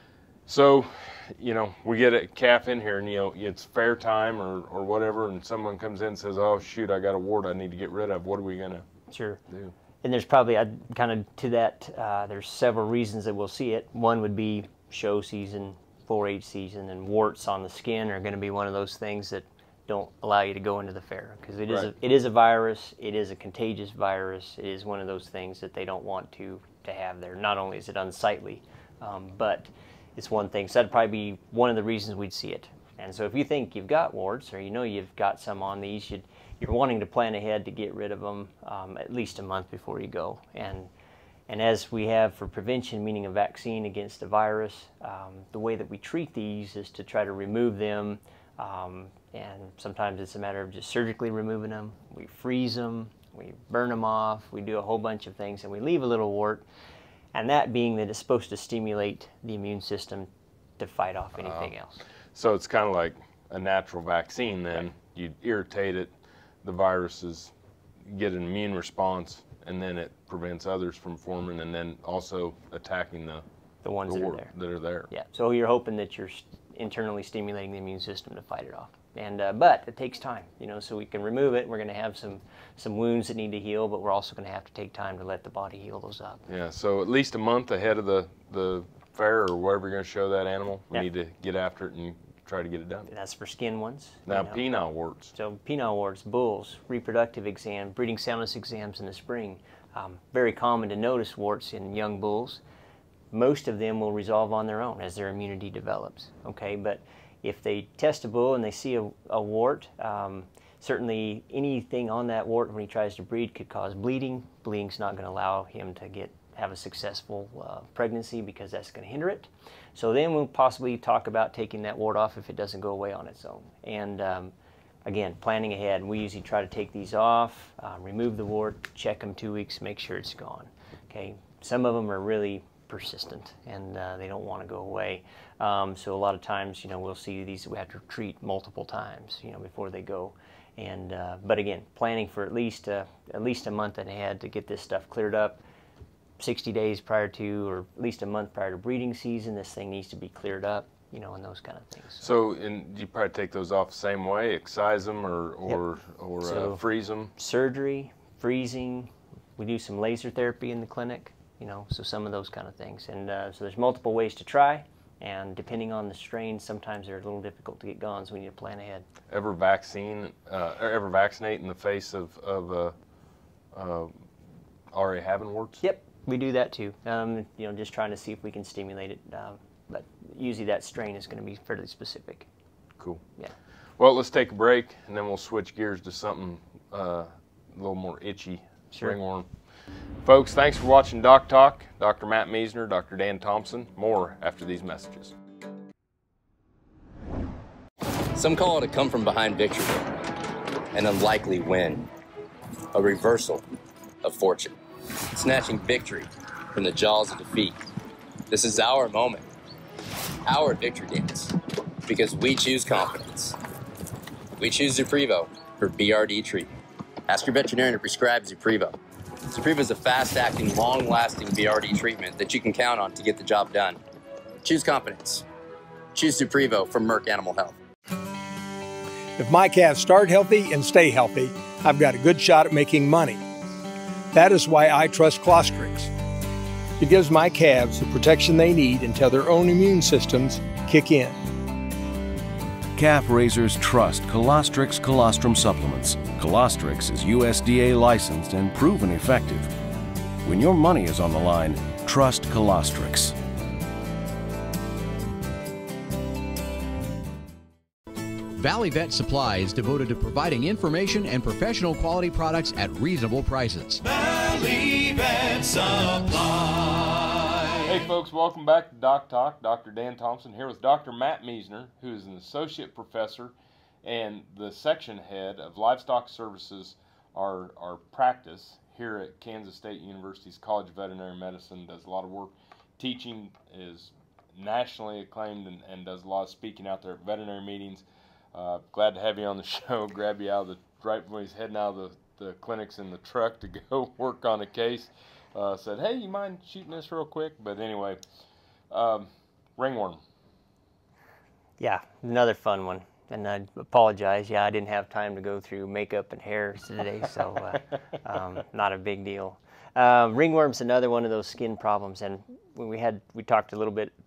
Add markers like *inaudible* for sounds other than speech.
So, you know, we get a calf in here and, you know, it's fair time or, or whatever, and someone comes in and says, oh, shoot, I got a wart I need to get rid of. What are we going to Sure. do? And there's probably uh, kind of to that. Uh, there's several reasons that we'll see it. One would be show season, 4-H season, and warts on the skin are going to be one of those things that don't allow you to go into the fair because it is Right. a, it is a virus. It is a contagious virus. It is one of those things that they don't want to to have there. Not only is it unsightly, um, but it's one thing. So that'd probably be one of the reasons we'd see it. And so if you think you've got warts or you know you've got some on these, you'd, you're wanting to plan ahead to get rid of them um, at least a month before you go. And and as we have for prevention, meaning a vaccine against the virus, um, the way that we treat these is to try to remove them. Um, and sometimes it's a matter of just surgically removing them. We freeze them, we burn them off, we do a whole bunch of things, and we leave a little wart. And that being that it's supposed to stimulate the immune system to fight off anything else. So it's kind of like a natural vaccine. Then you irritate it, the viruses get an immune response, and then it prevents others from forming, and then also attacking the The ones the that are there. that are there. Yeah. So you're hoping that you're internally stimulating the immune system to fight it off. And uh, but it takes time, you know. So we can remove it. We're going to have some some wounds that need to heal, but we're also going to have to take time to let the body heal those up. Yeah, so at least a month ahead of the, the fair or wherever you're going to show that animal, we Yeah. need to get after it and try to get it done. That's for skin ones. you Now, know. penile warts. So penile warts, bulls, reproductive exam, breeding soundness exams in the spring. Um, very common to notice warts in young bulls. Most of them will resolve on their own as their immunity develops. Okay, but if they test a bull and they see a, a wart, um, certainly anything on that wart when he tries to breed could cause bleeding. Bleeding's not going to allow him to get have a successful uh, pregnancy because that's going to hinder it. So then we'll possibly talk about taking that wart off if it doesn't go away on its own. And um, again, planning ahead. We usually try to take these off, uh, remove the wart, check them two weeks, make sure it's gone. Okay. Some of them are really persistent and uh, they don't want to go away. Um, so a lot of times, you know, we'll see these we have to treat multiple times, you know, before they go. And uh, but again, planning for at least uh, at least a month ahead to get this stuff cleared up. 60 days prior to, or at least a month prior to breeding season, this thing needs to be cleared up, you know, and those kind of things. So, and you probably take those off the same way, excise them or, or, or So- uh, freeze them. surgery, freezing. We do some laser therapy in the clinic, you know, so some of those kind of things. And uh, so there's multiple ways to try, and depending on the strain, sometimes they're a little difficult to get gone, so we need to plan ahead. Ever vaccine, uh, or ever vaccinate in the face of, of uh, uh, already having warts? Yep, we do that too. Um, you know, just trying to see if we can stimulate it, uh, but usually that strain is going to be fairly specific. Cool. Yeah. Well, let's take a break and then we'll switch gears to something uh, a little more itchy. Sure. Ringworm. Folks, thanks for watching Doc Talk. Dr. Matt Miesner, Dr. Dan Thompson. More after these messages. Some call it a come from behind victory, an unlikely win, a reversal of fortune, snatching victory from the jaws of defeat. This is our moment, our victory dance, because we choose confidence. We choose Zuprevo for BRD treatment. Ask your veterinarian to prescribe Zuprevo. Zuprevo is a fast-acting, long-lasting BRD treatment that you can count on to get the job done. Choose confidence. Choose Zuprevo from Merck Animal Health. If my calves start healthy and stay healthy, I've got a good shot at making money. That is why I trust Colostrix. It gives my calves the protection they need until their own immune systems kick in. Calf raisers trust Colostrix colostrum supplements. Colostrix is USDA licensed and proven effective. When your money is on the line, trust Colostrix. Valley Vet Supply is devoted to providing information and professional quality products at reasonable prices. Valley Vet Supply. Hey folks, welcome back to Doc Talk. Dr. Dan Thompson here with Dr. Matt Miesner, who is an associate professor and the section head of livestock services, our, our practice here at Kansas State University's College of Veterinary Medicine. Does a lot of work teaching, is nationally acclaimed, and, and does a lot of speaking out there at veterinary meetings. Uh, glad to have you on the *laughs* show. Grab you out of the right when he's heading out of the, the clinics in the truck to *laughs* go work on a case. Uh, said, "Hey, you mind shooting this real quick?" But anyway, um, ringworm. Yeah, another fun one. And I apologize. Yeah, I didn't have time to go through makeup and hair today, so uh, *laughs* um, not a big deal. Um, ringworm's another one of those skin problems, and when we had we talked a little bit